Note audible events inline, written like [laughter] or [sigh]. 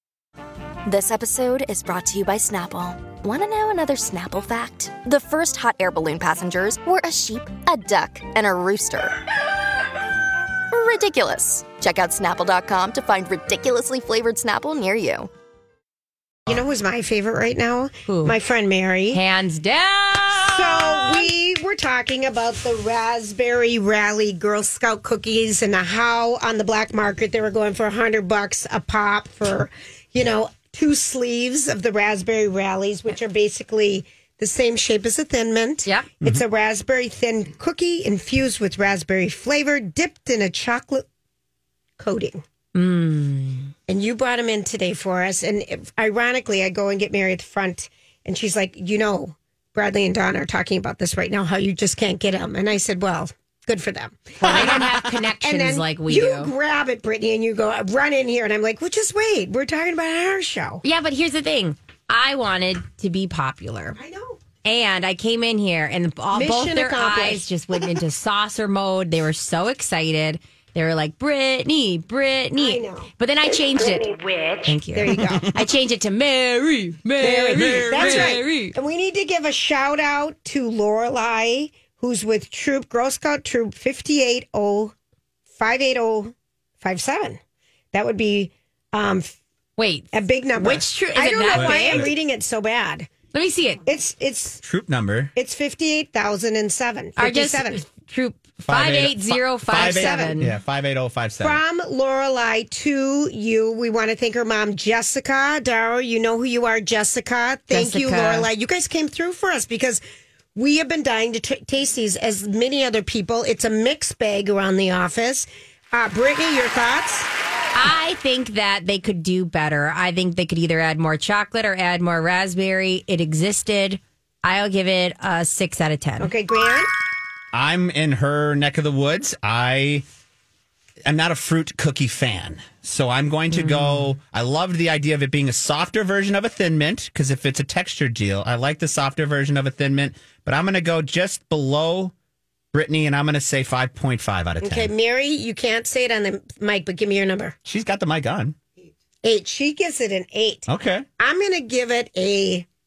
This episode is brought to you by Snapple. Want to know another Snapple fact? The first hot air balloon passengers were a sheep, a duck, and a rooster. Ridiculous. Check out snapple.com to find ridiculously flavored Snapple near you. You know who's my favorite right now? My friend Mary. Hands down. So we were talking about the Raspberry Rally Girl Scout cookies and how on the black market they were going for a hundred bucks a pop for, you know, two sleeves of the Raspberry Rallies, which are basically the same shape as a Thin Mint. Yep. It's a raspberry thin cookie infused with raspberry flavor, dipped in a chocolate coating. Mm. And you brought him in today for us. And if- ironically, I go and get Mary at the front, and she's like, You know, Bradley and Don are talking about this right now, how you just can't get them. And I said, Well, good for them. I [laughs] don't have connections And then like we you do. grab it, Brittany, and you go, Run in here. And I'm like, Well, just wait. We're talking about our show. yeah, but here's the thing. I wanted to be popular. I know. And I came in here and all, both Mission their accomplished. eyes just [laughs] went into saucer mode. They were so excited. They were like, Brittany, Brittany. I know. But then I changed it. Which? Thank you. There you go. [laughs] I changed it to Mary, Mary, Mary. That's Mary. right. And we need to give a shout out to Lorelei, who's with Troop Girl Scout Troop oh, 58058057. That would be um, f- Wait, a big number. Which troop- is I it don't know that why big? I'm reading it so bad. let me see it. It's it's troop number. it's fifty eight thousand and seven. Are just Fifty-seven troop five eight zero five seven. Yeah, five eight zero five seven. from Lorelei to you. We want to thank her mom, Jessica. Darrow, you know who you are, Jessica. Thank you, Jessica. Lorelei. You guys came through for us because we have been dying to t- taste these as many other people. It's a mixed bag around the office. Uh, Brittany, your thoughts? I think that they could do better. I think they could either add more chocolate or add more raspberry. It existed. I'll give it a six out of ten. Okay, Grant. I'm in her neck of the woods. I am not a fruit cookie fan. So I'm going to go. I loved the idea of it being a softer version of a thin mint because if it's a textured deal, I like the softer version of a thin mint. But I'm going to go just below Brittany and I'm going to say 5.5 out of 10. Okay, Mary, you can't say it on the mic, but give me your number. She's got the mic on. Eight. She gives it an eight. Okay. I'm going to give it a